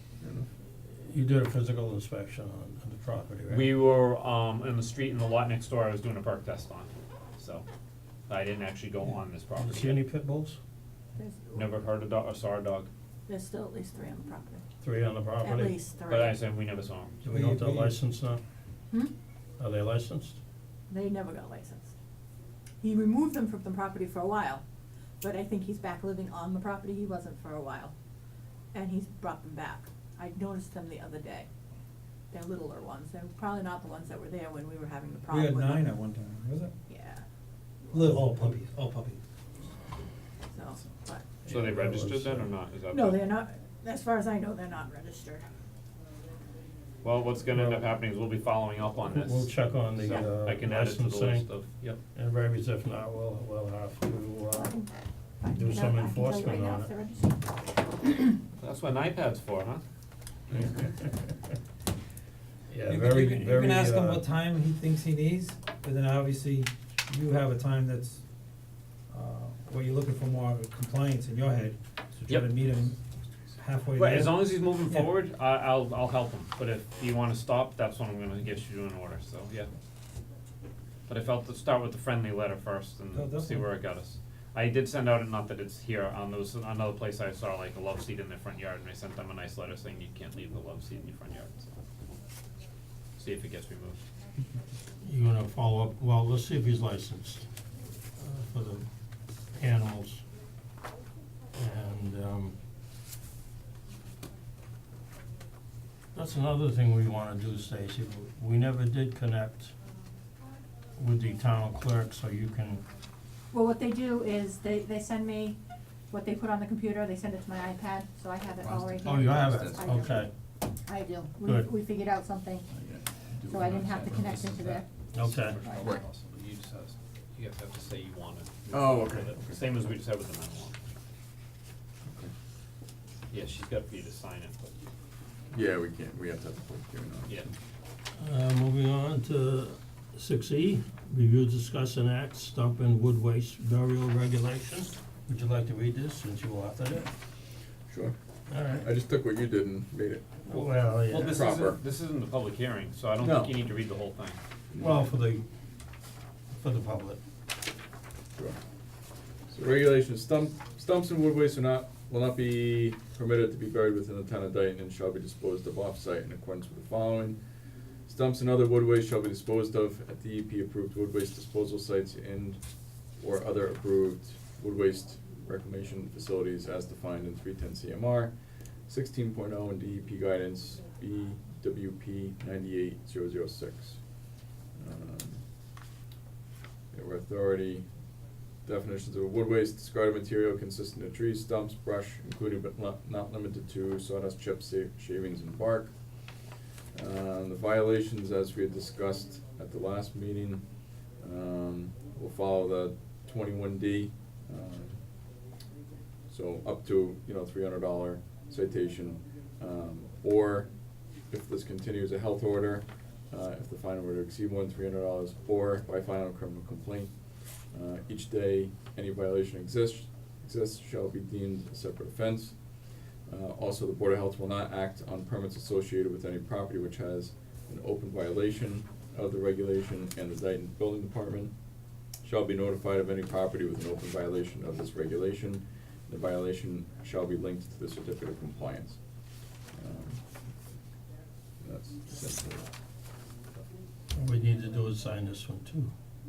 You did a physical inspection on, on the property, right? We were, um, in the street in the lot next door, I was doing a perk test on, so, I didn't actually go on this Did you see any property. pit bulls? There's, Never heard a dog, or saw a dog, there's still at least three on the property, Three on the at property? least three. but I said we never saw them. Do we know if they're We- we- licensed now? Hmm? Are they licensed? They never got licensed. He removed them from the property for a while, but I think he's back living on the property, he wasn't for a while. And he's brought them back. I noticed them the other day. They're littler ones, they're probably not the ones that were there when we were having the We problem had with them. nine at one time, was it? Yeah, Little, all puppies, all puppies. so, but, So they registered then or uh, not, is that? no, the- they're not, as far as I know, they're not registered. Well, what's gonna end up happening is we'll be following up on this. We'll check on the, So, uh, I can add it to the list licensing. of, yep. And uh, rabies, if not, we'll, we'll have to, uh, I can Do tell- some I can tell you right enforcement now on if it. they're registered. That's what an iPad's for, huh? yeah, You can- you very, very, can- uh. You can ask him what time he thinks he needs, but then obviously you have a time that's, uh, what you're looking for more of a compliance in your head, so try Yep. to meet him halfway there. Right, as long as he's moving Yeah. forward, I, I'll, I'll help him, but if you wanna stop, that's when I'm gonna get you an order, so, yeah. But I felt to start with the friendly letter first No, and see where definitely. it got us. I did send out, not that it's here, um, there was another place I saw like a love seat in their front yard, and I sent them a nice letter saying you can't leave the love seat in your front yard, so. See if it gets removed. You gonna follow up, well, let's see if he's licensed, uh, for the animals. And, um, that's another thing we wanna do, Stacy, we never did connect with the town clerk, so you can, Well, what they do is they, they send me what they put on the computer, they send it to my iPad, so I have it all right here. oh, you have it, I do. okay, I do. We, Good. we figured out something, so I didn't have to connect into there. okay. Right. You just have, you guys have to say you want it. Oh, okay, okay. Same as we just had with the nine one. Okay. Yeah, she's got for you to sign it, but, Yeah, we can't, we have to have a public hearing on it. yeah. Uh, moving on to six E, review, discuss, and act, stump and wood waste burial regulation. Would you like to read this since you authored it? Sure, All right. I just took what you did and made it. Well, Well, this yeah, Proper. isn't, this isn't the public hearing, so I don't No. think you need to read the whole thing. well, for the, for the public. Sure. So regulations, stump, stumps and wood waste are not, will not be permitted to be buried within the town of Dayton and shall be disposed of off-site in accordance with the following. Stumps and other wood waste shall be disposed of at the EP-approved wood waste disposal sites and or other approved wood waste reclamation facilities as defined in three ten CMR, sixteen oh and DEP guidance, BWP ninety-eight zero zero six. Um, Yeah, where authority, definitions of wood waste, discarded material consisting of trees, stumps, brush, including but not, not limited to sawdust, chips, sa- shavings, and bark. Um, the violations, as we had discussed at the last meeting, um, will follow the twenty-one D. um, So up to, you know, three hundred dollar citation, um, or if this continues, a health order, uh, if the fine were to exceed more than three hundred dollars, or by final criminal complaint. Uh, each day any violation exists, exists shall be deemed a separate offense. Uh, also, the Board of Health will not act on permits associated with any property which has an open violation of the regulation, and the Dayton Building Department shall be notified of any property with an open violation of this regulation. The violation shall be linked to the certificate of compliance. Um, That's essentially it. What we need to do is sign this one too.